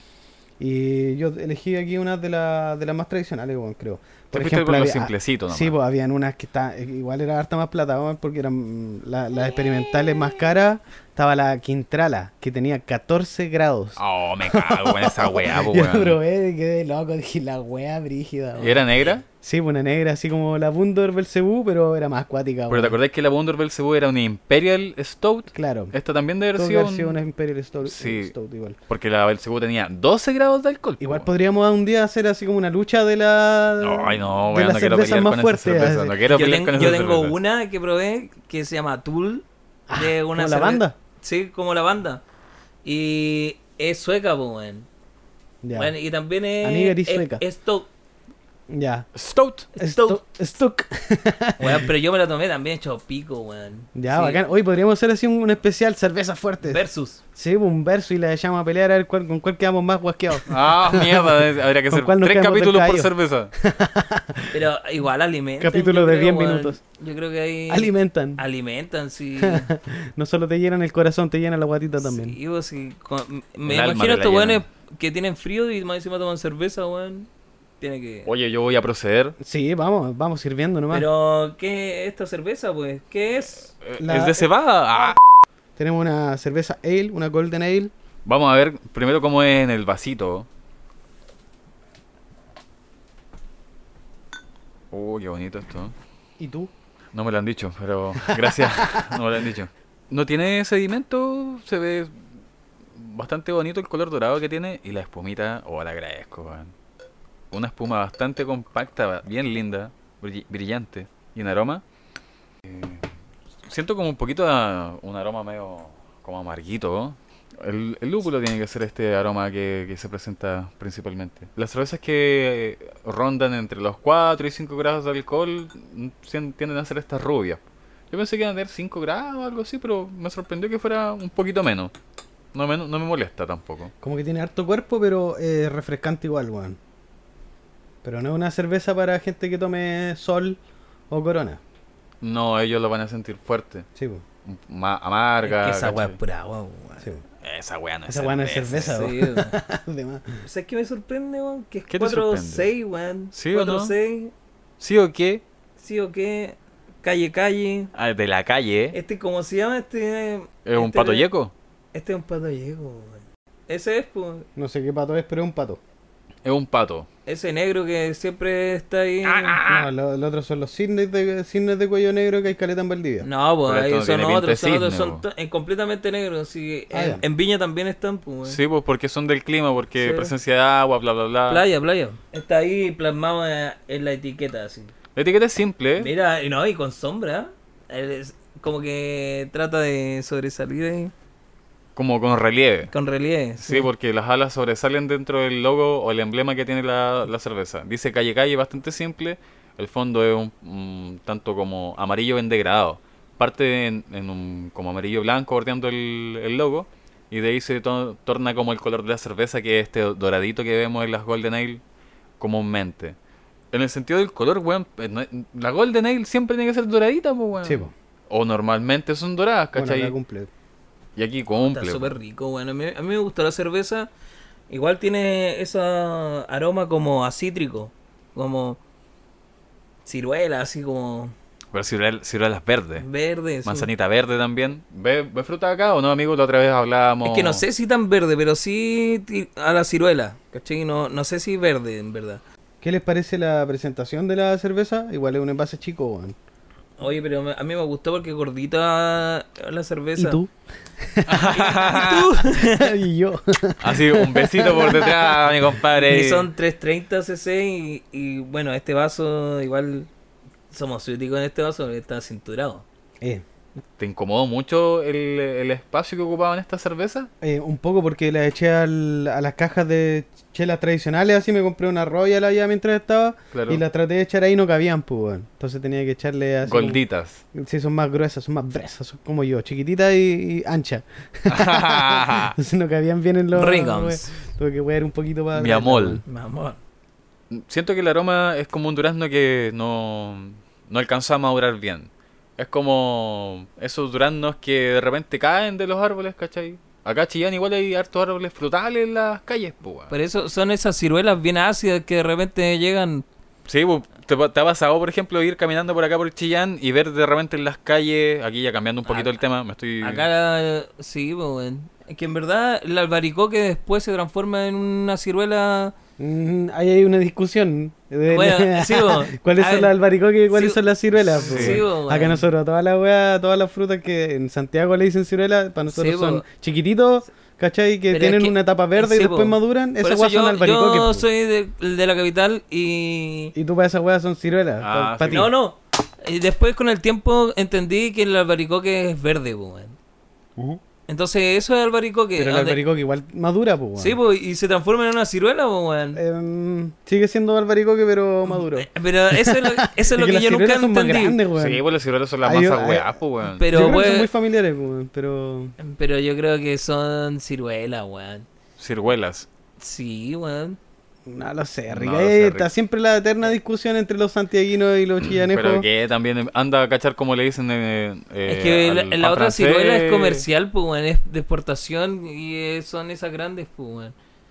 Y yo elegí aquí una de, la- de las más tradicionales, weón, creo. Te fuiste por lo había- simplecito nomás. Sí, pues habían unas que está igual era harta más plata, weón, porque eran mm, la- las experimentales más caras. Estaba la Quintrala, que tenía 14 grados. Oh, me cago en esa weá, po, yo la pues, weón. probé y quedé loco, dije, la wea brígida. ¿Y weón". era negra? Sí, pues, una negra, así como la Bundor Belcebú, pero era más acuática. Pero te weón. acordás que la Wonder Belzebú era una Imperial Stout. Claro. Esta también debe Tuvo haber que sido. haber sido un- una Imperial Stout, eh, Sí. Stout igual. Porque la Belzebú tenía 12 grados de alcohol. po, Igual weón. podríamos un día hacer así como una lucha de la Ay, no, de weón, no las quiero cervezas pelear más con esa fuertes. cerveza. así. No quiero Yo, pelear ten- con esa yo tengo cerveza. una que probé que se llama Tool. De una ¿como Ah, la cerve- banda? Sí, como la banda. Y es sueca, pues, weón. Ya, Bueno, y también es. Amiga, eres es- sueca. es to- ya. Stout. Stout. Stu- Stuck. Weón, pero yo me la tomé también hecho pico, weón. Ya, Sí. bacán. Hoy podríamos hacer así un, un especial cervezas fuertes. Versus. sí, un verso y la echamos a pelear a ver cuál- con cuál quedamos más guasqueados. Ah, mierda, eh, habría que ¿Con hacer cuál nos tres quedamos del capítulos por callo? cerveza. Pero igual alimentan. Capítulo yo de creo, 10 weón. minutos. Yo creo que ahí. Alimentan. Alimentan, sí. No solo te llenan el corazón, te llenan la guatita también. Sí, vos, sí, con- Me El alma imagino te la estos llenan. weones que tienen frío y más encima toman cerveza, weón. Tiene que. Oye, yo voy a proceder. Sí, vamos, vamos sirviendo nomás. Pero, ¿qué es esta cerveza, pues? ¿Qué es? Eh, La- ¿Es de cebada? Ah. Tenemos una cerveza ale, una golden ale. Vamos a ver primero cómo es en el vasito. Uy, qué bonito esto. ¿Y tú? No me lo han dicho, pero gracias. no me lo han dicho. No tiene sedimento, se ve bastante bonito el color dorado que tiene y la espumita, oh, la agradezco. weón. Una espuma bastante compacta, bien linda, brill- brillante y en aroma. eh, siento como un poquito a- un aroma medio como amarguito. ¿no? El, el lúpulo tiene que ser este aroma que, que se presenta principalmente. Las cervezas que eh, rondan entre los 4 y 5 grados de alcohol mm, sien- tienden a ser estas rubias. Yo pensé que iban a tener 5 grados o algo así, pero me sorprendió que fuera un poquito menos. No me, no me molesta tampoco. Como que tiene harto cuerpo, pero eh, refrescante igual, weón. Pero no es una cerveza para gente que tome sol o corona. No, ellos lo van a sentir fuerte. Sí, po. m- ma- amarga. Es que esa ¿cachai? weá es brava, weón. Sí, po. Esa weá no es Esa weá no es cerveza, Sí, weón. weón. De más. ¿Sabes qué me sorprende, weón? Que es ¿Qué te 4-6, weón. ¿Sí o no? 4-6, ¿Sí o qué? sí o qué. Calle, calle. Ah, de la calle. Este, ¿cómo se llama este? ¿Es ¿Es un pato yeco? Este es un pato yeco, weón. Ese es, pues. No sé qué pato es, pero es un pato. Es un pato. Ese negro que siempre está ahí. Ah. No, lo, lo otro son los cisnes de, cisnes de cuello negro que hay caleta en Valdivia. No, Pero esto pues ahí no son tiene pinta de otros, son otros, cisne, son po. to- eh, completamente negros. sí, Ah, en, ya. en Viña también están, pues, weón. Sí, ah. pues porque son del clima, porque Sí. presencia de agua, bla, bla, bla. Playa, playa. Está ahí plasmado eh, en la etiqueta, así. La etiqueta es simple. ¿eh? Mira, y no, y con sombra. Él es- como que trata de sobresalir ahí. Como con relieve. Con relieve. Sí, pues, porque las alas sobresalen dentro del logo o el emblema que tiene la, la cerveza. Dice calle calle, bastante simple. El fondo es un, un tanto como amarillo en degradado. Parte en, en un como amarillo blanco bordeando el, el logo. Y de ahí se to- torna como el color de la cerveza, que es este doradito que vemos en las Golden Ale comúnmente. En el sentido del color, weón, eh, no- la Golden Ale siempre tiene que ser doradita, pues, weón. Sí, po. O normalmente son doradas, Bueno, ¿cachai? la cumple. Y aquí cumple. pues. Está po. súper rico, bueno. A mí, a mí me gustó la cerveza. Igual tiene ese aroma como a cítrico. Como ciruela, así como Pero ciruel- ciruelas Mm, verdes. verde. sí. Manzanita verde también. ¿Ve, ve fruta acá o no, amigo? La otra vez hablábamos. Es que no sé si tan verde, pero sí ti- a la ciruela. ¿Cachai? No, no sé si verde, en verdad. ¿Qué les parece la presentación de la cerveza? Igual es un envase chico, weón. Oye, pero me- a mí me gustó porque gordita la cerveza. y yo. Así, un besito por detrás, mi compadre. Y son 330 cc y, y, bueno, este vaso igual somos críticos en este vaso porque está cinturado. Eh, ¿Te incomodó mucho el, el espacio que ocupaban estas cervezas? Eh, un poco porque la eché al- a las cajas de chelas tradicionales, así me compré una Royal allá mientras estaba Claro. y la traté de echar ahí y no cabían, pues, weón. Entonces tenía que echarle Ah, así. como- Golditas. Sí, son más gruesas, son más gruesas, son como yo, chiquititas y, y anchas. Ah. Entonces no cabían bien en los. Rigons. Tuve que wear un poquito para. Mi amor. Mi amor. Siento que el aroma es como un durazno que no, no alcanza a madurar bien. Es como esos duraznos que de repente caen de los árboles, ¿cachai? Acá en Chillán igual hay hartos árboles frutales en las calles, pues. Pero eso son esas ciruelas bien ácidas que de repente llegan. Sí, pues, te, pa- te ha pasado, por ejemplo, ir caminando por acá por Chillán y ver de repente en las calles, aquí ya cambiando un poquito el tema, me estoy... Acá, eh, sí, pues, weón. Es que en verdad el albaricoque después se transforma en una ciruela. Mm, ahí hay una discusión. de- Bueno, sí, bo. ¿Cuáles A son ver. las albaricoques y cuáles Sí, son las ciruelas? sí, po, sí, weón? bo, Acá weón. nosotros, todas las weas, todas las frutas que en Santiago le dicen ciruelas, para nosotros Sí, bo. son chiquititos, ¿cachai? Que Pero es tienen que- una tapa verde y sí, después po. maduran. Por Esas eso weas son yo- albaricoques. Yo po. soy de, de la capital y. Y tú para esas weas son ciruelas. Ah, pa- pa sí. ti. No, no. Y después con el tiempo entendí que el albaricoque es verde, pues, weón. Ujú. Entonces eso es albaricoque. Uh-huh. Pero el donde- albaricoque igual madura, pues. Sí, pues, y se transforma en una ciruela, pues, weón. Eh. Em, sigue siendo albaricoque, pero maduro. Pero eso es lo, eso es Y lo que, las yo nunca ciruelas son más entendí. grandes, weón. Sí, pues los ciruelos son las Ay, yo- masas ay, weas, pues, weón. pero, Yo creo que weón, son muy familiares, po, weón, pero. pero yo creo que son ciruelas, weón. Ciruelas. Sí, weón. No lo sé, No Rick. lo Ahí sé, está Rick. Eh. Mm, siempre la eterna discusión entre los santiaguinos y los chillanejos. Pero que también anda a cachar como le dicen eh, eh, es que la, al la pan otra francés. ciruela es comercial, pues, weón. Es de exportación y eh, son esas grandes, pues, weón.